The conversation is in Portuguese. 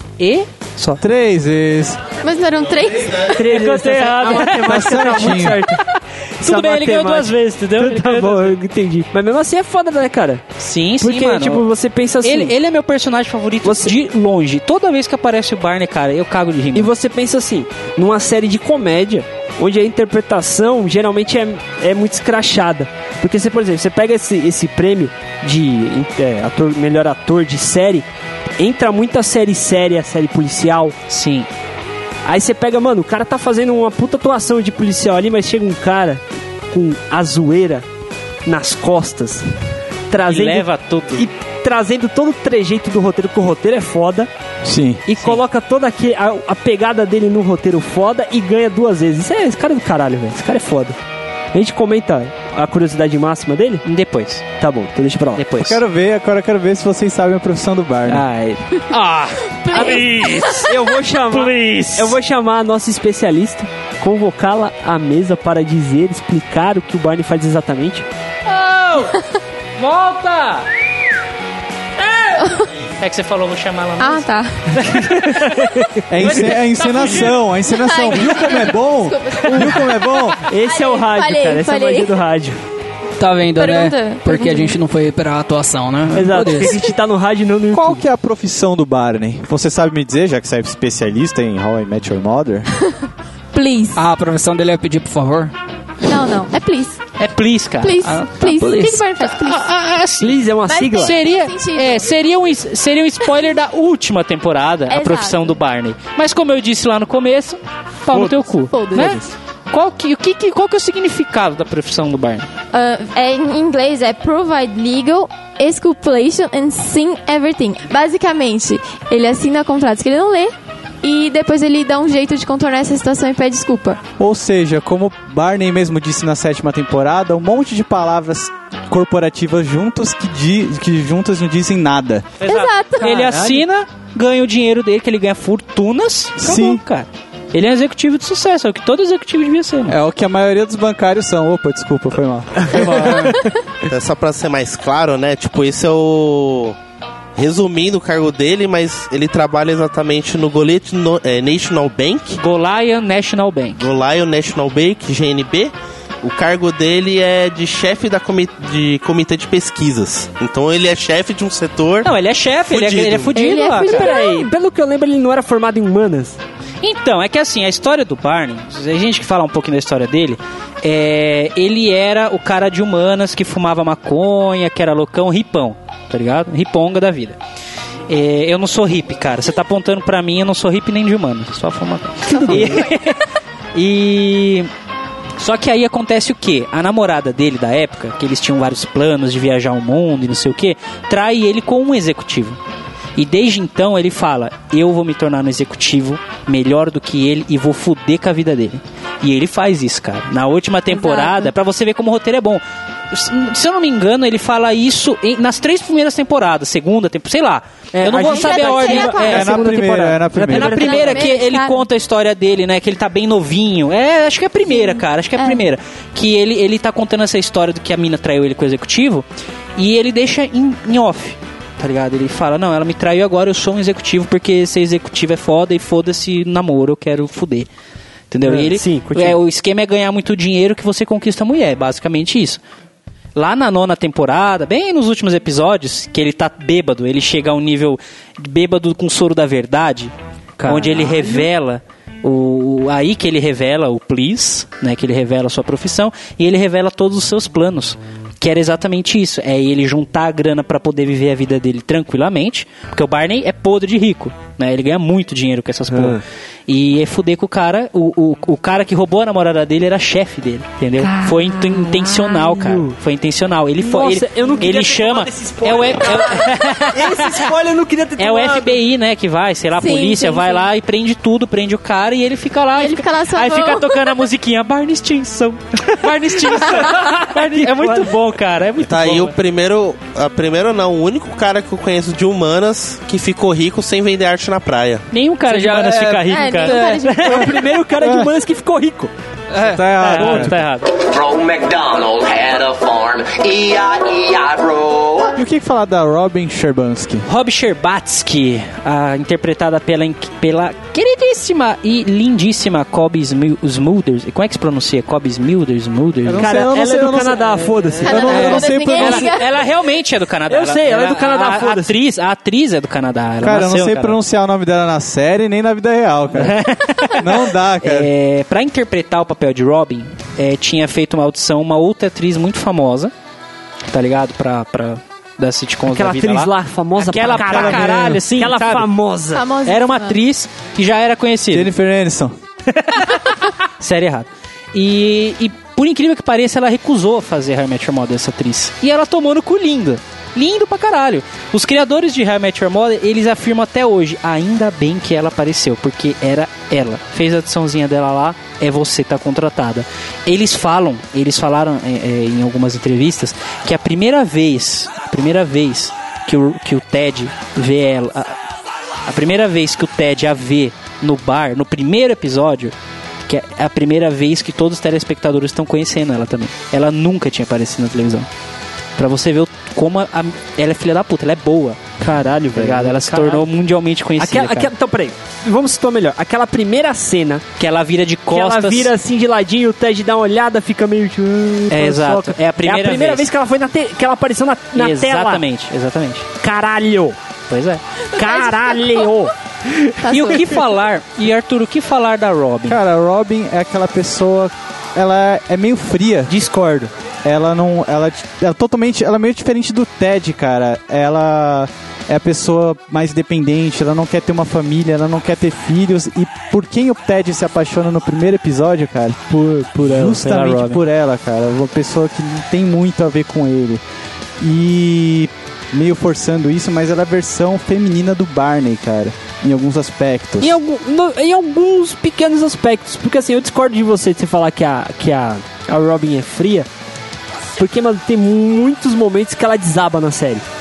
e... Só. Três vezes. Mas não eram três? Eu cantei errado. Tá certinho. Tudo bem, ele ganhou duas vezes, entendeu? Ele Tá ganhou bom, eu entendi. Mas mesmo assim é foda, né, cara? Sim, sim, Porque, mano. tipo, você pensa assim... ele, ele é meu personagem favorito Você- de longe. Toda vez que aparece o Barney, cara, eu cago de rir. E mano. você pensa assim, numa série de comédia, onde a interpretação geralmente é, é muito escrachada. Porque você, por exemplo, você pega esse, esse prêmio de é, ator, melhor ator de série, entra muita série séria, série policial. Sim. Aí você pega, mano, o cara tá fazendo uma puta atuação de policial ali, mas chega um cara com a zoeira nas costas, E trazendo leva tudo. e trazendo todo o trejeito do roteiro, porque o roteiro é foda. Sim. e coloca toda aque- a, a pegada dele num roteiro foda e ganha duas vezes. Isso é, esse cara é do caralho, velho. Esse cara é foda. A gente comenta a curiosidade máxima dele? Depois, Tá bom, então deixa pra lá. depois. Quero ver, agora eu quero ver se vocês sabem a profissão do Barney. Ai, Ah, please! Eu vou chamar. please. Eu vou chamar a nossa especialista, convocá-la à mesa para dizer, explicar o que o Barney faz exatamente. Volta! É que você falou, vou chamar ela. Ah, tá. É, ence- tá é a encenação, a encenação. Ai, Viu como é bom? desculpa, Viu como é bom? Esse é o Falei, rádio, falei, cara. Essa é a falei. magia do rádio. Tá vendo, né? Pergunta, Porque a pergunta. gente não foi pra atuação, né? Exato. Porque a gente tá no rádio e não no YouTube. Qual que é a profissão do Barney? Você sabe me dizer, já que você é especialista em How I Met Your Mother? Please. Ah, a profissão dele é pedir, por favor. Não, não. É please. É please, cara. Please. Ah, please. O que please. que o Barney faz? Please. Ah, ah, assim. Please é uma Vai sigla? ter. Seria, Faz sentido. é, seria, um, es- seria um spoiler da última temporada, a Exato. profissão do Barney. Mas como eu disse lá no começo, pau no teu cu. Foda-se. Né? Qual, que, o que, que- qual que é o significado da profissão do Barney? Ah, é, em inglês é provide legal exculpation and sign everything. Basicamente, ele assina contratos que ele não lê e depois ele dá um jeito de contornar essa situação e pede desculpa. Ou seja, como Barney mesmo disse na sétima temporada, um monte de palavras corporativas juntas que, di- que juntas não dizem nada. Exato. Ele assina, ganha o dinheiro dele, que ele ganha fortunas. Acabou, Sim. cara. Ele é um executivo de sucesso, é o que todo executivo devia ser, né? É o que a maioria dos bancários são. Opa, desculpa, foi mal. É só pra ser mais claro, né? Tipo, esse é o. Resumindo o cargo dele, mas ele trabalha exatamente no Golete no- eh, National Bank, Goliath National Bank. Goliath National Bank, GNB. O cargo dele é de chefe da comi de comitê de pesquisas. Então ele é chefe de um setor. Não, ele é chefe, ele é, Fudido. ele é fudido Ele é lá, fudido. cara. Peraí, pelo que eu lembro, ele não era formado em humanas. Então, é que assim, a história do Barney, se a gente que falar um pouquinho da história dele, é, ele era o cara de humanas que fumava maconha, que era loucão, ripão, tá ligado? Riponga da vida. É, eu não sou hippie, cara. Você tá apontando pra mim, eu não sou hippie nem de humanas. Só fuma. E. Só que aí acontece o quê? A namorada dele da época, que eles tinham vários planos de viajar o mundo e não sei o quê, trai ele com um executivo. E desde então ele fala: Eu vou me tornar um executivo melhor do que ele e vou fuder com a vida dele. E ele faz isso, cara. Na última temporada, pra você ver como o roteiro é bom. Se- Se eu não me engano, ele fala isso em- nas três primeiras temporadas, segunda temporada, sei lá. eu não a vou gente saber já a tá ordem. é, chegando agora. É na primeira, é na é na primeira. primeira que primeira, ele cara. conta a história dele, né? Que ele tá bem novinho. É, acho que é a primeira, cara. Acho que é a primeira. Que ele, ele tá contando essa história do que a mina traiu ele com o executivo. E ele deixa em, em off, tá ligado? Ele fala, não, ela me traiu agora, eu sou um executivo, porque ser executivo é foda e foda-se namoro, eu quero fuder. Entendeu? É, E ele, sim, continua. é, o esquema é ganhar muito dinheiro que você conquista a mulher, é basicamente isso. Lá na nona temporada, bem nos últimos episódios, que ele tá bêbado, ele chega a um nível bêbado com soro da verdade, onde ele revela o, o- aí que ele revela o please, né, que ele revela a sua profissão e ele revela todos os seus planos. Que era exatamente isso, é ele juntar a grana pra poder viver a vida dele tranquilamente, porque o Barney é podre de rico, né? Ele ganha muito dinheiro com essas É. porra. E é fuder com o cara, o, o, o cara que roubou a namorada dele era chefe dele, entendeu? Foi inten- intencional, cara. Foi intencional. Ele foi Nossa, ele, eu não queria ele ter chama tomado esse é spoiler. o, é, é, Esse spoiler eu não queria ter é o FBI, né, que vai, sei lá, a Sim, polícia sim, vai sim. lá e prende tudo, prende o cara e ele fica lá. Ele e fica lá só Aí no- fica tocando a musiquinha Barney Stinson. Barney Stinson. Barney- é muito bom, cara. É muito Tá aí bom. o primeiro. A primeiro não, o único cara que eu conheço de humanas que ficou rico sem vender arte na praia. Nenhum cara de já- humanas é- fica rico, é, cara. nenhum cara de- É o primeiro cara de humanas que ficou rico. Tá Tá errado. errado, tá errado. Bro McDonald had a farm. E E-I-E-I, bro. E o que falar da Robin Sherbansky? Rob Sherbatsky, a- interpretada pela, in- pela queridíssima e lindíssima Cobb Smu- Smulders. Como é que se pronuncia? Cobb Smulders? Smulders? Eu não Cara, sei, eu não ela sei, é eu do não sei. Canadá, foda-se. Eu não, eu não Ela- sei ninguém pronunciar. liga. Ela, ela realmente é do Canadá. Eu sei, ela é do a- Canadá, A, a foda-se. atriz, a atriz é do Canadá. Ela Cara, nasceu eu não sei no Canadá. pronunciar o nome dela na série nem na vida real, cara. não dá, cara. É, pra interpretar o papel de Robin, é, tinha feito uma audição uma outra atriz muito famosa, tá ligado? Pra, pra, da sitcoms Aquela da vida atriz lá, famosa Aquela pra pra caralho. caralho, assim, Aquela sabe? famosa. Famosíssima. Era uma atriz que já era conhecida. Jennifer Aniston. Série errada. E, e por incrível que pareça, ela recusou fazer How I Met Your Mother, essa atriz. E ela tomou no cu linda. Lindo pra caralho. Os criadores de High Met Your Mother, eles afirmam até hoje, ainda bem que ela apareceu, porque era ela. Fez a adiçãozinha dela lá, é você tá contratada. Eles falam, eles falaram é, é, em algumas entrevistas, que a primeira vez, a primeira vez que o, que o Ted vê ela, a- a primeira vez que o Ted a vê no bar, no primeiro episódio, que é a primeira vez que todos os telespectadores estão conhecendo ela também. Ela nunca tinha aparecido na televisão. Pra você ver o- como a- a- ela é filha da puta, ela é boa. Caralho, velho. Ligado? Ela se Caralho. tornou mundialmente conhecida. Aquela, cara. aquela- então, peraí. Vamos situar melhor. Aquela primeira cena Que ela vira de costas. que ela vira assim de ladinho, o Ted dá uma olhada, fica meio... tipo, "Ah, É, exato. soca." É a primeira é a primeira vez. vez. que ela foi na te- que ela apareceu na, na tela. exatamente, exatamente. Caralho. Pois é. Caralho. Tá E o certo. que falar? E Arthur, o que falar da Robin? Cara, a Robin é aquela pessoa. Ela é meio fria. Discordo. Ela não. Ela, ela é totalmente. Ela é meio diferente do Ted, cara. Ela é a pessoa mais dependente. Ela não quer ter uma família. Ela não quer ter filhos. E por quem o Ted se apaixona no primeiro episódio, cara? Por, por Justamente por ela, cara. Uma pessoa que não tem muito a ver com ele. E meio forçando isso, mas ela é a versão feminina do Barney, cara. Em alguns aspectos. Em, algum- no- em alguns pequenos aspectos. Porque assim, eu discordo de você de você falar que a, que a, a Robin é fria. Porque, mano, tem muitos momentos que ela desaba na série.